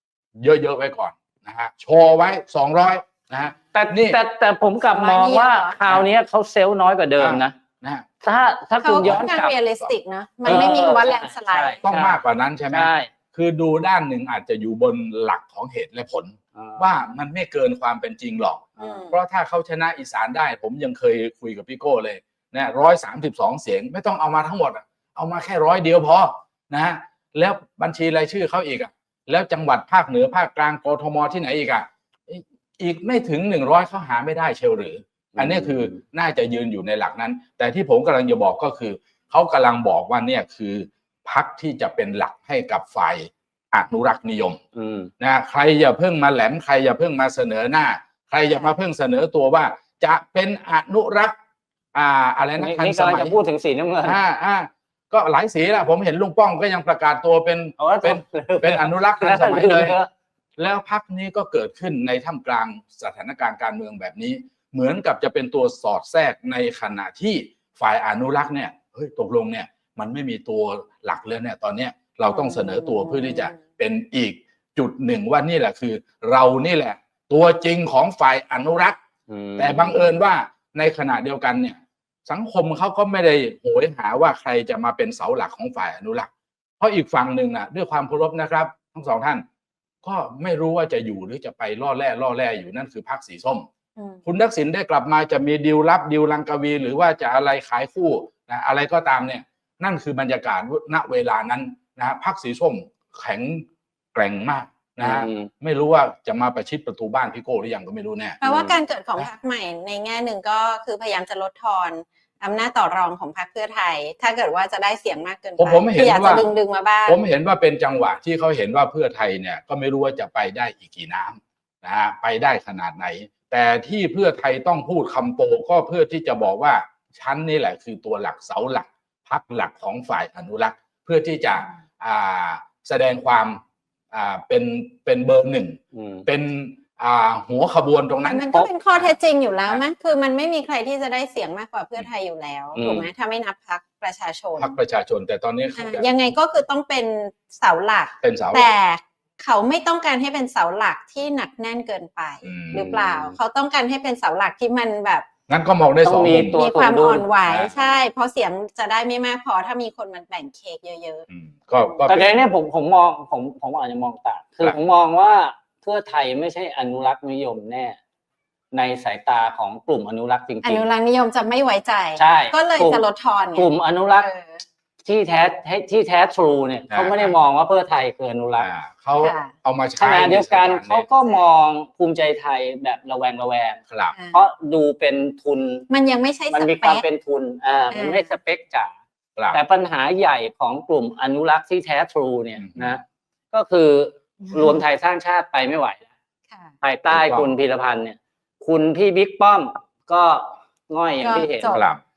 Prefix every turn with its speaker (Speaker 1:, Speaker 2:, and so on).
Speaker 1: เยอะๆไว้ก่อนนะฮะโชว์ไว้สองร้อยนะฮะ
Speaker 2: แต่
Speaker 1: นี่
Speaker 2: แต่แต่ผมกลับมองว่า
Speaker 3: ร้อยเดียวเหรอ
Speaker 2: คราวนี้เขาเซลล์น้อยกว่าเดิมนะ
Speaker 1: นะฮะ
Speaker 2: ถ้าถ้า
Speaker 3: เขา
Speaker 2: คุณย้
Speaker 3: ค่
Speaker 2: อ
Speaker 3: อนนข้าง
Speaker 2: กลับ
Speaker 3: เรียลลิสติกนะ มันไม่มีคำว่าแลนด์สไล
Speaker 2: ใช่
Speaker 3: ด์
Speaker 1: ต้องมากกว่านั้นใช่ไหม
Speaker 2: ใช่
Speaker 1: คือดูด้านหนึ่งอาจจะอยู่บนหลักของเหตุและผล ว่ามันไม่เกินความเป็นจริงหรอก
Speaker 3: อืม
Speaker 1: เพราะถ้าเขาชนะอีสานได้ ผมยังเคยคุยกับพี่โก้เลยนะร้อยสามสิบสองเสียงไม่ต้องเอามาทั้งหมดอะเอามาแค่ร้อยเดียวพอนะฮะแล้วบัญชีรายชื่อเขาอีกอะแล้วจังหวัดภาคเหนือภาคกลางกทมที่ไหนอีกอะอีกอีกไม่ถึงหนึ่งร้อยเขาหาไม่ได้เชียวหรือ อันนี้คือน่าจะยืนอยู่ในหลักนั้น แต่ที่ผมกำลังจะบอกก็คือเขากำลังบอกว่าเนี่ยคือ พักที่จะเป็นหลักให้กับฝ่ายอนุรักษ์นิยม
Speaker 2: อืม
Speaker 1: นะใครอย่าเพิ่งมาแหลมใครอย่าเพิ่งมาเสนอหน้า ใครอย่ามาเพิ่งเสนอตัวว่า จะเป็นอนุรักษ์อ่าอะไรนะ
Speaker 2: นี่
Speaker 1: ทัน
Speaker 2: นี่
Speaker 1: ส
Speaker 2: กำลัง
Speaker 1: มัย
Speaker 2: จะพูดถึงสีน้ำเงิน
Speaker 1: อ่าอ่าก็หลายสีละผมเห็นลุงป้อมก็ยังประกาศตัวเป็น
Speaker 2: เอาว่า
Speaker 1: เป็นเป็นอนุรักษ์ทันสมัยเลย
Speaker 2: ออ
Speaker 1: แล้วพักนี้ก็เกิดขึ้นในท่ามกลางสถานการณ์การเมืองแบบนี้ เหมือนกับจะเป็นตัวสอดแทรกในขณะที่ฝ่ายอนุรักษ์เนี่ยเฮ้ยตกลงเนี่ย มันไม่มีตัวหลักเลยเนี่ยตอนเนี้ยเราต้องเสนอตัวเพื่อที่จะเป็นอีกจุดหนึ่งว่านี่แหละคือ เรานี่แหละ ตัวจริงของฝ่ายอนุรักษ์
Speaker 2: อืม
Speaker 1: แต่บังเอิญว่าในขณะเดียวกันเนี่ย สังคมเขาก็ไม่ได้โหยหาว่าใครจะมาเป็นเสาหลักของฝ่ายอนุรักษ์เพราะอีกฝั่งหนึ่งนะด้วยความเคารพนะครับ ทั้งสองท่าน ก็ไม่รู้ว่าจะอยู่หรือจะไปล่อแร่ล่อแร่อยู่นั่นคือพรรคสีส้ม
Speaker 3: อืม
Speaker 1: คุณทักษิณได้กลับมาจะมีดิวลับดิวลังกาวี หรือว่าจะอะไรขายคู่นะอะไรก็ตามเนี่ย นั่นคือบรรยากาศณเวลานั้นนะฮะพรรคสีส้มแข็งแกร่งมากนะฮะ
Speaker 2: อืม
Speaker 1: ไม่รู้ว่าจะมาประชิดประตูบ้านพี่โก้หรือยังก็ไม่รู้แน่
Speaker 3: แปลว่าการเกิดของพรรคใหม่ในแง่หนึ่งก็คือพยายามจะลดทอนอำนาจต่อรองของพรรคเพื่อไทย ถ้าเกิดว่าจะได้เสียงมากเกินไป
Speaker 1: ผมผมเห็น
Speaker 3: คืออยากจะ
Speaker 1: ว่า
Speaker 3: ดึงดึงมาบ้าง
Speaker 1: ผมเห็นว่าเป็นจังหวะที่เขาเห็นว่าเพื่อไทยเนี่ยก็ไม่รู้ว่าจะไปได้อีกกี่น้ำนะฮะไปได้ขนาดไหน แต่ที่เพื่อไทยต้องพูดคำโปก็เพื่อที่จะบอกว่าชั้นนี่แหละคือตัวหลักเสาหลัก พักหลักของฝ่ายอนุรักษ์เพื่อที่จะอ่าแสดงความอ่าเป็นเป็นเบอร์หนึ่ง
Speaker 2: อืม
Speaker 1: เป็นอ่าหัวขบวนตรงนั้น
Speaker 3: มันก็เป็นข้อเท็จจริงอยู่แล้ว
Speaker 1: ครับ
Speaker 3: มั้ยคือมันไม่มีใครที่จะได้เสียงมากกว่าเพื่อไทยอยู่แล้ว
Speaker 2: อืม
Speaker 3: ถูกไหมถ้าไม่นับพักประชาชน
Speaker 1: พรรคประชาชนแต่ตอนนี้เขา
Speaker 3: อ่า
Speaker 1: จะ
Speaker 3: ยังไงก็คือต้องเป็นเสาหลัก
Speaker 1: เป็นเสาหลัก
Speaker 3: แต่เขาไม่ต้องการให้เป็นเสาหลักที่หนักแน่นเกินไป
Speaker 1: อืม
Speaker 3: หรือเปล่า เขาต้องการให้เป็นเสาหลักที่มันแบบ
Speaker 1: งั้นก็มองได้สอง
Speaker 2: ต้องมี
Speaker 1: มุม
Speaker 2: ตัว
Speaker 3: มีความ
Speaker 2: สมดุล
Speaker 3: อ่อนไหว
Speaker 1: อ่า
Speaker 3: ใช่ เพราะเสียงจะได้ไม่มากพอถ้ามีคนมันแบ่งเค้กเยอะ
Speaker 1: อืมก็ก็
Speaker 2: แต่
Speaker 1: เป็น
Speaker 2: ในเนี้ผมผมมองผมผมอาจจะมองต่างคือ
Speaker 1: ครับ
Speaker 2: ผมมองว่าเพื่อไทยไม่ใช่อนุรักษ์นิยมแน่ ในสายตาของกลุ่มอนุรักษ์จริง
Speaker 3: ๆอนุรักษ์นิยมจะไม่ไว้ใจ
Speaker 2: ใช่
Speaker 3: ก็เลย
Speaker 2: กลุ่ม
Speaker 3: จะลดทอนไง
Speaker 2: กลุ่มอนุรักษ์
Speaker 3: เออ
Speaker 2: ที่แท้ที่แท้ทรูเนี่ยเขาไม่ได้มองว่าเพื่อไทยคืออนุรักษ์
Speaker 1: อ่าเขา
Speaker 3: ค่ะ
Speaker 1: เอามา
Speaker 2: ข
Speaker 1: ใช้
Speaker 2: ณะเดียวกัน
Speaker 1: ในสถ
Speaker 2: เขาก็มองภูมิใจไทยแบบระแวงระแวง
Speaker 1: ครับ
Speaker 3: อ่า
Speaker 2: เพราะดูเป็นทุน
Speaker 3: มันยังไม่ใช่
Speaker 2: มัน
Speaker 3: ส
Speaker 2: มี
Speaker 3: เป
Speaker 2: ความ
Speaker 3: ค
Speaker 2: เป็นทุนอ่ามัน
Speaker 3: อ่า
Speaker 2: ไม่สเปคจ๋า
Speaker 1: ครับ
Speaker 2: แต่ปัญหาใหญ่ของกลุ่มอนุรักษ์ที่แท้ทรูเนี่ย
Speaker 1: อืม
Speaker 2: นะก็คือรวมไทยสร้างชาติไปไม่ไหวแล้ว
Speaker 3: ค่ะ
Speaker 2: ภายใต้
Speaker 1: ถูกต้อง
Speaker 2: คุณพีรพันธ์เนี่ย คุณพี่บิ๊กป้อมก็ง่อยอย่างที่เห็น
Speaker 3: ก็จบ
Speaker 1: ครับ